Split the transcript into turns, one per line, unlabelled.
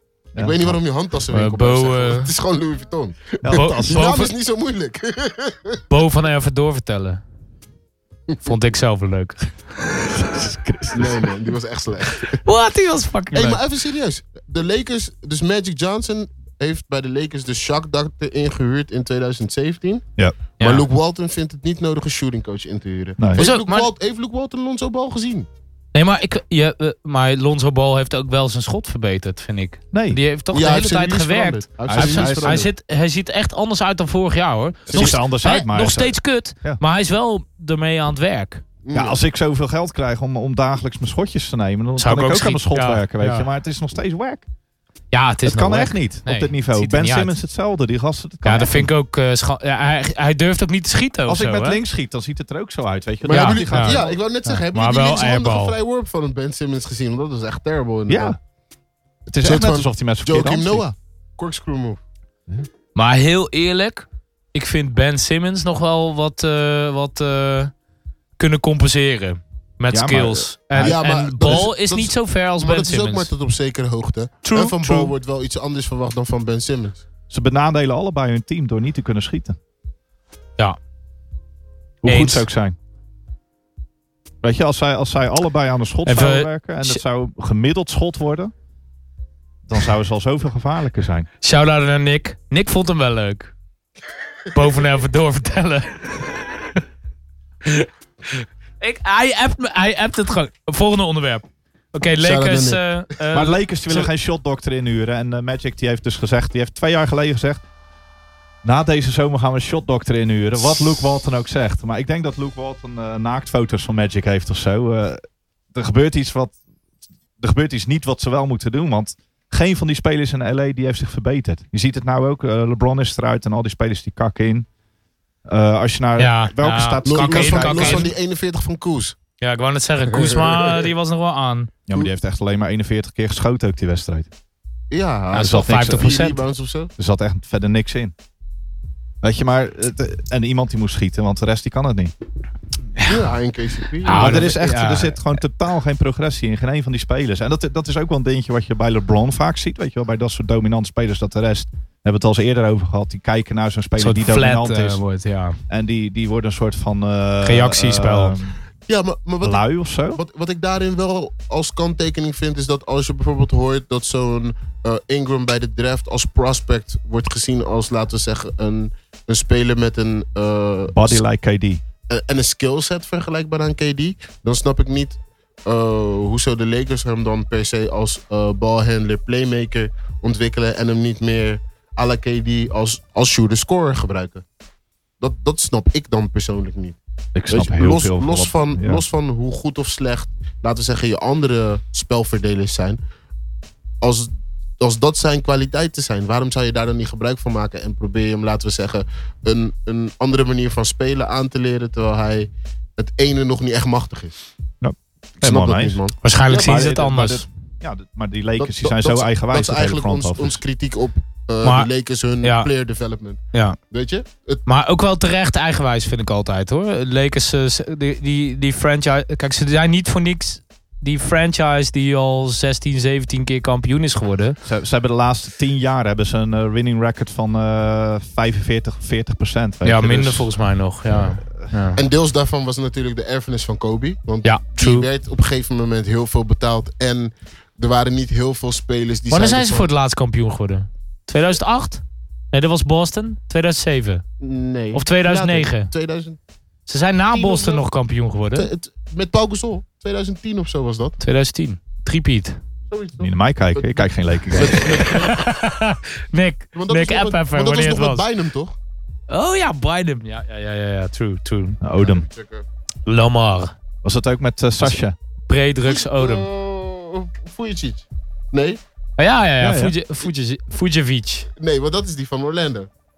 Ja.
Ik weet niet waarom je handtassenwinkel
Eh, Bo,
hebt, zeg maar.
eh,
Het is gewoon Louis Vuitton.
Bo-
Ja, handtas.
Die
Bo
naam
van-
is niet zo moeilijk.
Bo van Erven doorvertellen. Vond ik zelf wel leuk.
nee man, die was echt slecht.
Wat? Die was fucking
Hey,
leuk.
maar even serieus. De Lakers, dus Magic Johnson heeft bij de Lakers de Shaq Doctor ingehuurd in 2017.
Ja.
Maar Luke Walton vindt het niet nodig een shooting coach in te huren.
Nee.
Heeft,
Hoezo?
Luke
Maar-
Walt- heeft Luke Walton Lonzo Ball gezien?
Nee, maar, ik, je, eh, maar Lonzo Ball heeft ook wel zijn schot verbeterd, vind ik.
Nee.
Die heeft toch de
hij
hele
heeft zijn
tijd
release veranderd.
gewerkt.
Hij
Hij
heeft
is-
zijn
Hij,
hij
release
hij,
is-
veranderd.
zit, hij ziet er echt anders uit dan vorig jaar hoor.
Het ziet er anders uit,
hè,
maar...
nog steeds kut,
Ja.
maar hij is wel ermee aan het werk.
Ja, als ik zoveel geld krijg om, om dagelijks mijn schotjes te nemen, dan
Zou
kan
ik
ik ook
ook
aan mijn schot
schieten. Ja,
werken, weet
ja.
je. Maar het is nog steeds werk.
Ja, het is
Het kan
nog
echt
weg.
niet
Nee,
op dit
het
niveau.
ziet er
Ben
niet
Simmons hetzelfde, die gasten. dat kan
Ja, dat
echt
vind ik ook eh, scha- ja, hij, hij durft ook niet te schieten
niet. Als
of
ik
zo,
met
hè?
links schiet, dan ziet het er ook zo uit, weet je.
Maar
Ja,
hebben
die
jullie-
gaat-
ja,
ja.
ik wou net zeggen, hebben
Maar
jullie die
wel
linkshandige
airball.
vrije worp van een Ben Simmons gezien? Want dat is echt terrible
ja.
inderdaad.
Het is
Soort
echt net
van
alsof die mensen verkeerd
Joakim
hand schieten.
Noah, corkscrew move.
Maar heel eerlijk, ik vind Ben Simmons nog wel wat, eh, wat eh, kunnen compenseren. met
Ja, maar-
skills. en
Ja, maar
en
dat
Ball
is-
is,
dat is-
niet zo ver als
Maar
Ben
dat is ook
Simmons.
maar tot op zekere hoogte.
True,
en van
true.
Ball wordt wel iets anders verwacht dan van Ben Simmons.
Ze benadelen allebei hun team door niet te kunnen schieten.
Ja.
Hoe goed
Eens.
zou ik zijn? Weet je, als zij, als zij allebei aan een schot
Even-
zouden werken en
Sh-
het zou gemiddeld schot worden, dan zouden ze al zoveel gevaarlijker zijn.
Shout-out naar Nick. Nick vond hem wel leuk. Bovenaan even doorvertellen. Ik, hij, appt, me- hij appt het gewoon. Volgende onderwerp. Oké,
Shout-out
Lakers.
naar
eh, eh,
Maar Lakers die willen
zo-
geen shotdokter inhuren. En eh, Magic die heeft dus gezegd, die heeft twee jaar geleden gezegd... Na deze zomer gaan we een shotdokter inhuren. Wat Luke Walton ook zegt. Maar ik denk dat Luke Walton eh naaktfoto's van Magic heeft of zo. Eh, er gebeurt iets wat... Er gebeurt iets niet wat ze wel moeten doen. Want geen van die spelers in LA die heeft zich verbeterd. Je ziet het nou ook. eh, LeBron is eruit en al die spelers die kakken in. Eh, als je naar
Ja,
welke
ja.
staat...
Los,
Kakken
los
in,
van,
kakken
los
in.
van die 41 van Koes.
ja, ik wou net zeggen. Koesma, die was nog wel aan.
Ja, maar die heeft echt alleen maar 41 keer geschoten ook die wedstrijd.
Ja,
dat is
zat
wel
niks-
50%.
vier rebounds of zo.
Er zat echt verder niks in. Weet je, maar... het- en iemand die moest schieten, want de rest die kan het niet.
Ja, in KCP.
Ah,
maar
dat-
er, is echt,
ja.
er zit gewoon totaal geen progressie in. Geen een van die spelers. En dat, dat is ook wel een dingetje wat je bij LeBron vaak ziet. Weet je wel, bij dat soort dominante spelers. Dat de rest, we hebben het al eens eerder over gehad. Die kijken naar zo'n
Een
speler
soort
die
flat
dominant
eh,
is.
wordt, ja.
En die, die wordt een soort van... eh,
Reactiespel.
eh,
Ja, maar, maar wat,
lui of zo.
Wat, wat ik daarin wel als kanttekening vind, is dat als je bijvoorbeeld hoort dat zo'n eh, Ingram bij de draft als prospect wordt gezien als, laten we zeggen, een, een speler met een. eh,
Body
s-
like KD.
eh, en een skillset vergelijkbaar aan KD, dan snap ik niet eh hoezo de Lakers hem dan per se als eh balhandler, playmaker ontwikkelen en hem niet meer à la KD als, als shooter-scorer gebruiken. Dat, dat snap ik dan persoonlijk niet.
Ik
Weet
snap
je,
heel
los,
veel.
los,
wat-
van,
ja.
los van hoe goed of slecht, laten we zeggen, je andere spelverdelers zijn. Als, als dat zijn kwaliteiten zijn, waarom zou je daar dan niet gebruik van maken? En probeer je hem, laten we zeggen, een, een andere manier van spelen aan te leren. Terwijl hij het ene nog niet echt machtig is.
Ja,
Ik snap dat
mee
niet, man.
Waarschijnlijk
Maar
zien ze het
dit- maar
anders.
dit- Ja, dit- maar die
Dat-
Lakers die
dat-
zijn
dat-
zo eigenwijs.
Dat is
het hele
eigenlijk ons,
front office.
ons kritiek op eh
Maar-
de Lakers, hun
ja.
player development.
Ja.
Weet je? Het,
Maar ook wel terecht eigenwijs vind ik altijd hoor. Lakers, eh, ze- die, die, die franchise... Kijk, ze zijn niet voor niks die franchise die al 16, 17 keer kampioen is geworden.
Ze, ze hebben de laatste tien jaar hebben ze een eh, winning record van eh 45, 40 procent. dus
Ja, minder volgens mij nog. Ja, ja.
En deels daarvan was natuurlijk de erfenis van Kobe. Want
Ja,
die
true.
werd op een gegeven moment heel veel betaald. En er waren niet heel veel spelers die. dus
Wanneer zijn
zeiden
ze voor het laatst kampioen geworden? 2008? Nee, dat was Boston. 2007.
van, nee.
Of 2009?
Later, 2000,
Ze zijn na
10
Boston
of zo.
nog kampioen geworden.
het, met Paul Gasol. 2010 of zo was dat.
2010. Tripeat.
Zoiets toch?
Niet naar mij kijken. Ik kijk geen Lakers.
Nick,
Want dat
Nick
was nog met- want
app even
dat
wanneer
was
het
nog met
was.
Bynum, toch?
Oh ja, Biden. Ja, ja, ja, ja, ja. True, true.
Odom.
Lamar.
Eh, Was dat ook met eh, Sasha?
Pre-drugs Odom.
Eh, Vujicic. Nee,
Ja, ja, ja.
Ja, ja.
Fuji- Fuji- Fujevic.
nee, want dat is die van Orlando.